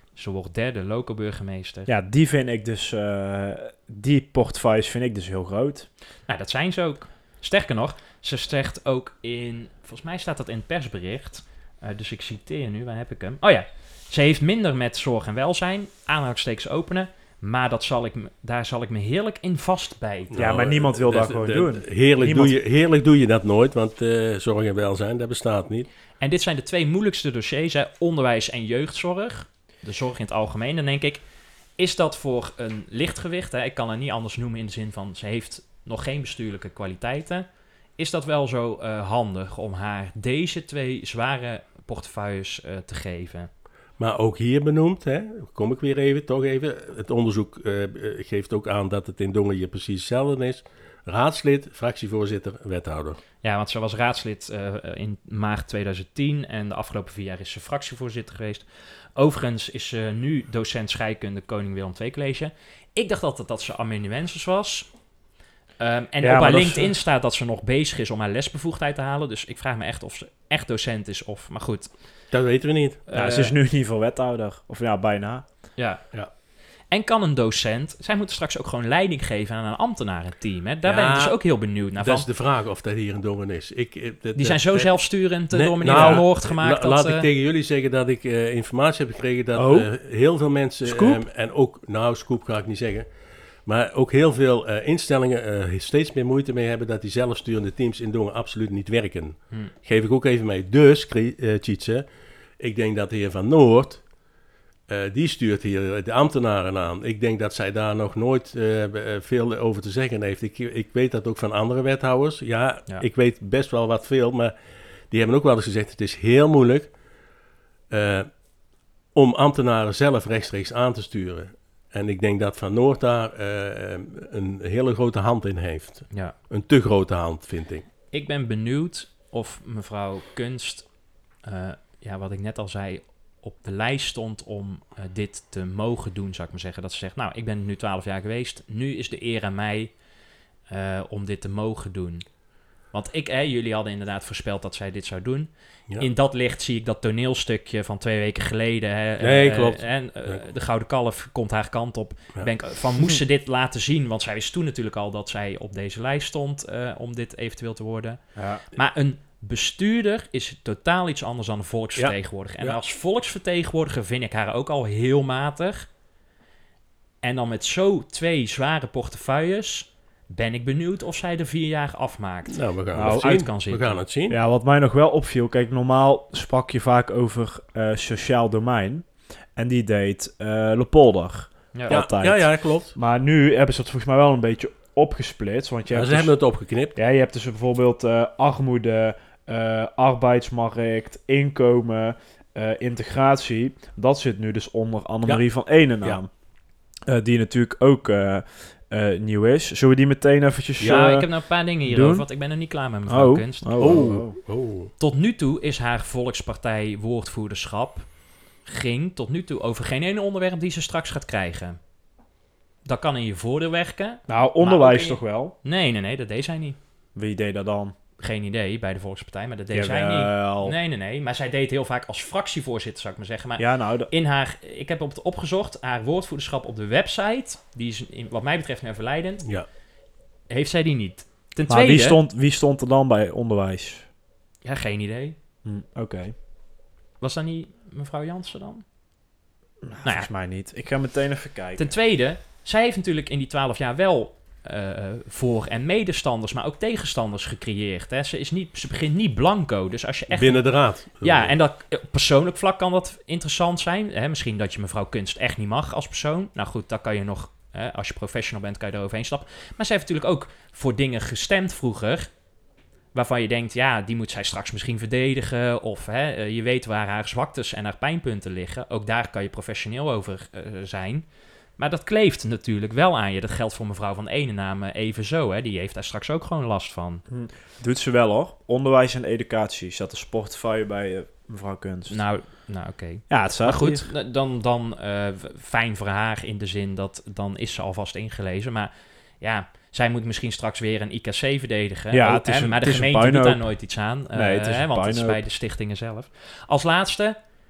Ze wordt derde local burgemeester. Ja, die vind ik dus... die portefeuilles vind ik dus heel groot. Nou, dat zijn ze ook. Sterker nog, ze zegt ook in... Volgens mij staat dat in het persbericht. eh, dus ik citeer nu, waar heb ik hem? Oh ja. Ze heeft minder met zorg en welzijn. Aanhalingstekens openen. Maar dat zal ik, daar zal ik me heerlijk in vastbijten. Ja, maar niemand wil dat gewoon doen. Heerlijk, Niemand- doe je, heerlijk doe je dat nooit, want eh, zorg en welzijn, dat bestaat niet. En dit zijn de twee moeilijkste dossiers, hè? onderwijs en jeugdzorg. De zorg in het algemeen. Dan denk ik, is dat voor een lichtgewicht? Hè? Ik kan het niet anders noemen in de zin van, ze heeft nog geen bestuurlijke kwaliteiten. Is dat wel zo eh, handig om haar deze twee zware portefeuilles eh, te geven? Maar ook hier benoemd, hè, kom ik weer even, toch even. Het onderzoek eh, geeft ook aan dat het in Dongen precies hetzelfde is. Raadslid, fractievoorzitter, wethouder. Ja, want ze was raadslid in maart 2010 en de afgelopen vier jaar is ze fractievoorzitter geweest. Overigens is ze nu docent scheikunde Koning Willem II College. Ik dacht altijd dat ze amanuensis was. Ehm, en Ja, op haar is, LinkedIn staat dat ze nog bezig is om haar lesbevoegdheid te halen. Dus ik vraag me echt of ze echt docent is of... Maar goed. Dat weten we niet. Ja, eh, ze is nu in ieder geval wethouder. Of ja, bijna. Ja. Ja. En kan een docent... Zij moeten straks ook gewoon leiding geven aan een ambtenarenteam. Hè? Daar ben ik dus ook heel benieuwd naar. dat Van. is de vraag of dat hier in Dongen is. Ik, eh, dat- Die dat- zijn zo dat- zelfsturend eh, Nee, door meneer nou, Van Noord gemaakt. La- dat, laat eh, ik tegen jullie zeggen dat ik eh, informatie heb gekregen dat Oh. eh, heel veel mensen... Scoop? ehm, en ook, nou, scoop ga ik niet zeggen. Maar ook heel veel eh, instellingen eh, steeds meer moeite mee hebben dat die zelfsturende teams in Dongen absoluut niet werken. hm. Geef ik ook even mee. Dus, Tjitse, ik denk dat de heer Van Noord, die stuurt hier de ambtenaren aan. Ik denk dat zij daar nog nooit veel over te zeggen heeft. Ik, ik weet dat ook van andere wethouders. Ja, Ja. ik weet best wel wat veel, maar die hebben ook wel eens gezegd, het is heel moeilijk om ambtenaren zelf rechtstreeks aan te sturen. En ik denk dat Van Noord daar eh, een hele grote hand in heeft. ja. Een te grote hand, vind ik. Ik ben benieuwd of mevrouw Kunst, eh, ja, wat ik net al zei, op de lijst stond om eh, dit te mogen doen, zou ik maar zeggen. Dat ze zegt, nou, ik ben nu 12 jaar geweest, nu is de eer aan mij om dit te mogen doen. Want ik, hè, jullie hadden inderdaad voorspeld dat zij dit zou doen. Ja. In dat licht zie ik dat toneelstukje van twee weken geleden. Hè, Nee, eh, klopt. En eh, de Gouden Kalf komt haar kant op. Ja. Ben ik van, moest ze dit laten zien? Want zij wist toen natuurlijk al dat zij op deze lijst stond eh, om dit eventueel te worden. Ja. Maar een bestuurder is totaal iets anders dan een volksvertegenwoordiger. En als volksvertegenwoordiger vind ik haar ook al heel matig. En dan met zo twee zware portefeuilles ben ik benieuwd of zij er vier jaar afmaakt. Nou, we gaan Nou, het uit zien. kan We zitten. gaan het zien. Ja, wat mij nog wel opviel. Kijk, normaal sprak je vaak over eh, sociaal domein. En die deed eh Lepolder. Ja. Ja, Altijd. ja, ja, klopt. Maar nu hebben ze het volgens mij wel een beetje opgesplitst. Want je Ja, hebt ze dus- hebben het opgeknipt. Ja, je hebt dus bijvoorbeeld eh, armoede, eh, arbeidsmarkt, inkomen, eh, integratie. Dat zit nu dus onder Annemarie van Enenaam. Eh, die natuurlijk ook eh, eh, nieuw is. Zullen we die meteen eventjes... Ja, eh, ik heb nou een paar dingen hierover, doen? want ik ben er niet klaar met mevrouw oh, Kunst. oh, oh, oh. oh. Tot nu toe is haar Volkspartij woordvoerderschap ging tot nu toe over geen ene onderwerp die ze straks gaat krijgen. Dat kan in je voordeel werken. Nou, onderwijs toch wel? Nee, nee, nee, dat deed zij niet. Wie deed dat dan? Geen idee bij de Volkspartij, maar dat deed zij niet. Nee, nee, nee. Maar zij deed heel vaak als fractievoorzitter, zou ik maar zeggen. Maar Ja, nou, de- in haar, ik heb op het opgezocht, haar woordvoerderschap op de website, die is in, wat mij betreft nu overlijden, Ja. heeft zij die niet. Ten maar tweede, wie, stond, wie stond er dan bij onderwijs? ja, geen idee. Hm, Oké. Was dat niet mevrouw Jansen dan? Nou, ja. Volgens mij niet. Ik ga meteen even kijken. Ten tweede, zij heeft natuurlijk in die twaalf jaar wel eh, voor- en medestanders, maar ook tegenstanders gecreëerd. Hè. Ze, is niet, ze begint niet blanco, dus als je echt... Binnen de raad. Ja, en dat, op persoonlijk vlak kan dat interessant zijn. Hè? Misschien dat je mevrouw Kunst echt niet mag als persoon. Nou goed, daar kan je nog, hè, als je professional bent, kan je eroverheen stappen. Maar zij heeft natuurlijk ook voor dingen gestemd vroeger. Waarvan je denkt, ja, die moet zij straks misschien verdedigen. Of hè, eh, je weet waar haar zwaktes en haar pijnpunten liggen. Ook daar kan je professioneel over eh, zijn. Maar dat kleeft natuurlijk wel aan je. Dat geldt voor mevrouw van Enenaam eh, evenzo. Hè? Die heeft daar straks ook gewoon last van. Doet ze wel hoor. Onderwijs en educatie. Staat de portefeuille bij eh, mevrouw Kunst. Nou, nou oké. ja, het staat Maar goed, hier. dan, dan eh, fijn voor haar in de zin dat dan is ze alvast ingelezen. Maar ja, zij moet misschien straks weer een IKC verdedigen. Ja, Ook, het is hè, een- maar de het is een gemeente doet daar nooit iets aan. eh, Nee, het is hè, want het is bij de stichtingen zelf. Als laatste,